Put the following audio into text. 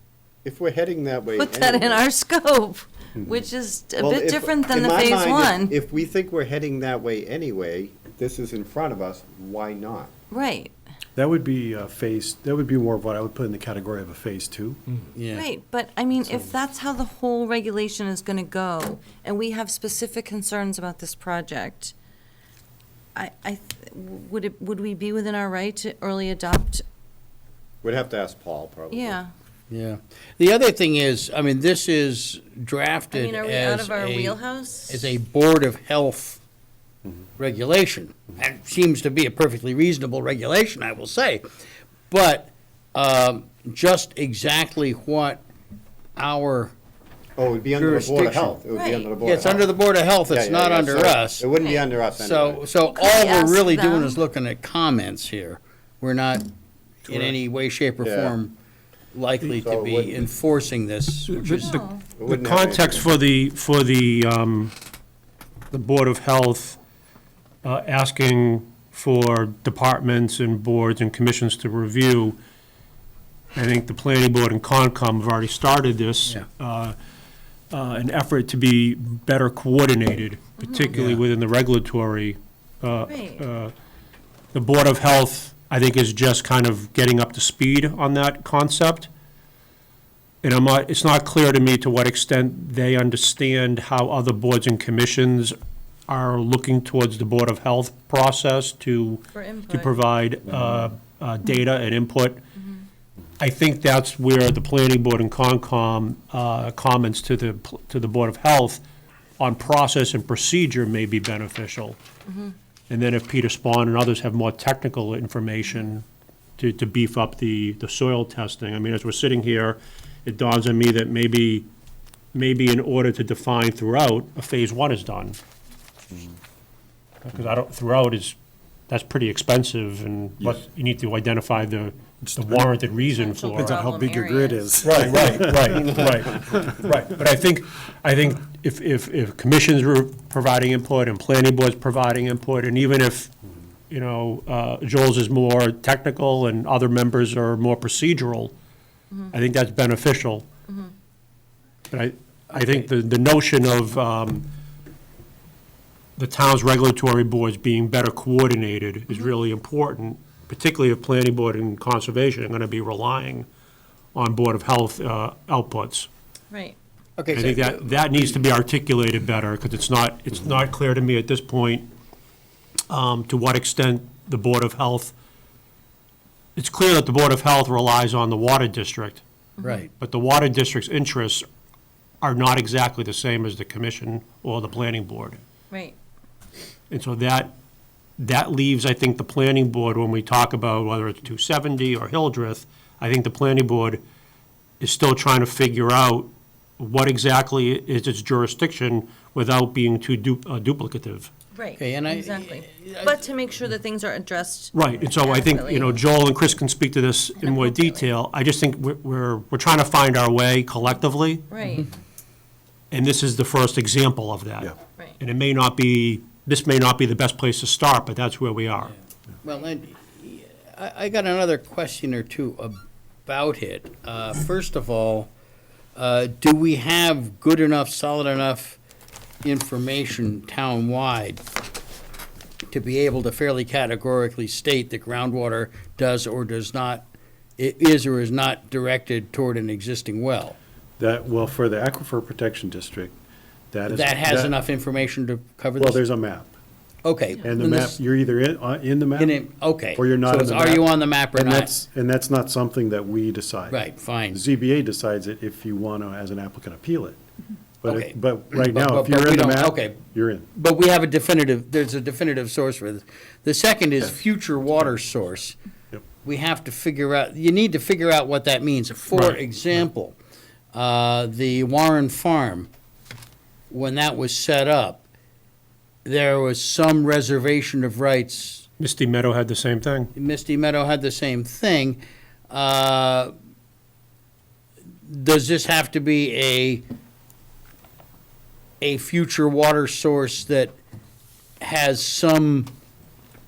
If we're heading that way. put that in anyway- Hmm. our scope, which is a Well, bit if- different than in the my phase mind, if- one. If we think we're heading that way anyway, this is in front of us, why not? Right, That would be a phase, that would be more of what I would put in the category of a phase two. right, but I mean, if that's how the whole regulation is gonna go, and we have specific concerns about this project, I, I, th- would it, would we be within our right to early adopt? We'd have to ask Paul, probably. Yeah, Yeah. The other thing is, I mean, this is I drafted mean, are we out as of our a, wheelhouse? as a Board of Health Mm-hmm. regulation. And it seems to be a perfectly reasonable regulation, I will say. But um, just exactly what our, Oh, it'd be under the Board of Jurisdiction. Health. It would be under the Right. Board of Health. it's under the Board of Health, Yeah, it's yeah, not yeah, under so us. It wouldn't be under us So, anyway. so Could we all we're ask really doing them? is looking at comments here. We're not in any way, shape, or Yeah. form likely So to it be wouldn't- enforcing this, which The- is, the- No. It The wouldn't have context for the, for the, um, the Board of Health uh, asking for departments and boards and commissions to review, I think the planning board and Concom have already started this, Yeah. uh, uh, an effort to be better coordinated, particularly Yeah. within the regulatory uh, Right. uh, the Board of Health, I think, is just kind of getting up to speed on that concept. And I'm not, it's not clear to me to what extent they understand how other boards and commissions are looking towards the Board of Health process to, For to input. provide uh, uh, data and input. Mm-hmm. I think that's where the planning board and Concom uh, comments to the, pl- to the Board of Health on process and procedure may be beneficial. And then if Peter Spawn and others have more technical information to, to beef up the, the soil testing, I mean, as we're sitting here, it dawns on me that maybe, maybe in order to define throughout, a phase one is done. Because I don't, throughout is, that's pretty expensive and what, you need to identify the, the warranted reason Potential for. Depends on how How Problem big your grid areas. is. Right, right, right, right, right. But I think, I think if, if, if commissions were providing input and planning boards providing input, and even if, you know, uh, Joel's is more technical and other members are more procedural, I think that's beneficial. But I, I think the, the notion of, um, the town's regulatory boards being better coordinated is really important, particularly if planning board and conservation are gonna be relying on Board of Health uh, outputs. Right, okay, I think so- that, that needs to be articulated better, because it's not, it's not clear to me at this point um, to what extent the Board of Health, it's clear that the Board of Health relies on the Water District, right. but the Water District's interests are not exactly the same as the commission or the planning board. right. And so that, that leaves, I think, the planning board, when we talk about whether it's 270 or Hildreth, I think the planning board is still trying to figure out what exactly is its jurisdiction without being too du- uh, duplicative. Right, Okay, and I- exactly. But to make sure that things are addressed. Right, and so I think, you know, Joel and Chris can speak to this in more detail. I just think we're, we're, we're trying to find our way collectively, Right, and this is the first example of that. Yeah. Right. And it may not be, this may not be the best place to start, but that's where we are. Well, and I, I got another question or two about it. Uh, first of all, uh, do we have good enough, solid enough information town-wide to be able to fairly categorically state that groundwater does or does not, i- is or is not directed toward an existing well? That, well, for the Aquifer Protection District, that is. That has enough information to cover this? Well, there's a map. Okay. And the then map, this- you're either in, uh, in the map. In it- okay. Or you're not in So the it's, map. are you on the map or And not? that's- And that's not something that we decide. Right, fine. ZBA decides it if you want to, as an applicant, appeal it. But, Okay. it- but right But- now, but- if you're but in we the don't- map, okay. you're in. But we have a definitive, there's a definitive source for this. The second is future water source. Yep. We have to figure out, you need to figure out what that means. For Right. example, uh, the Warren Farm, when that was set up, there was some reservation of rights. Misty Meadow had the same thing. Misty Meadow had the same thing. Uh, Does this have to be a, a future water source that has some,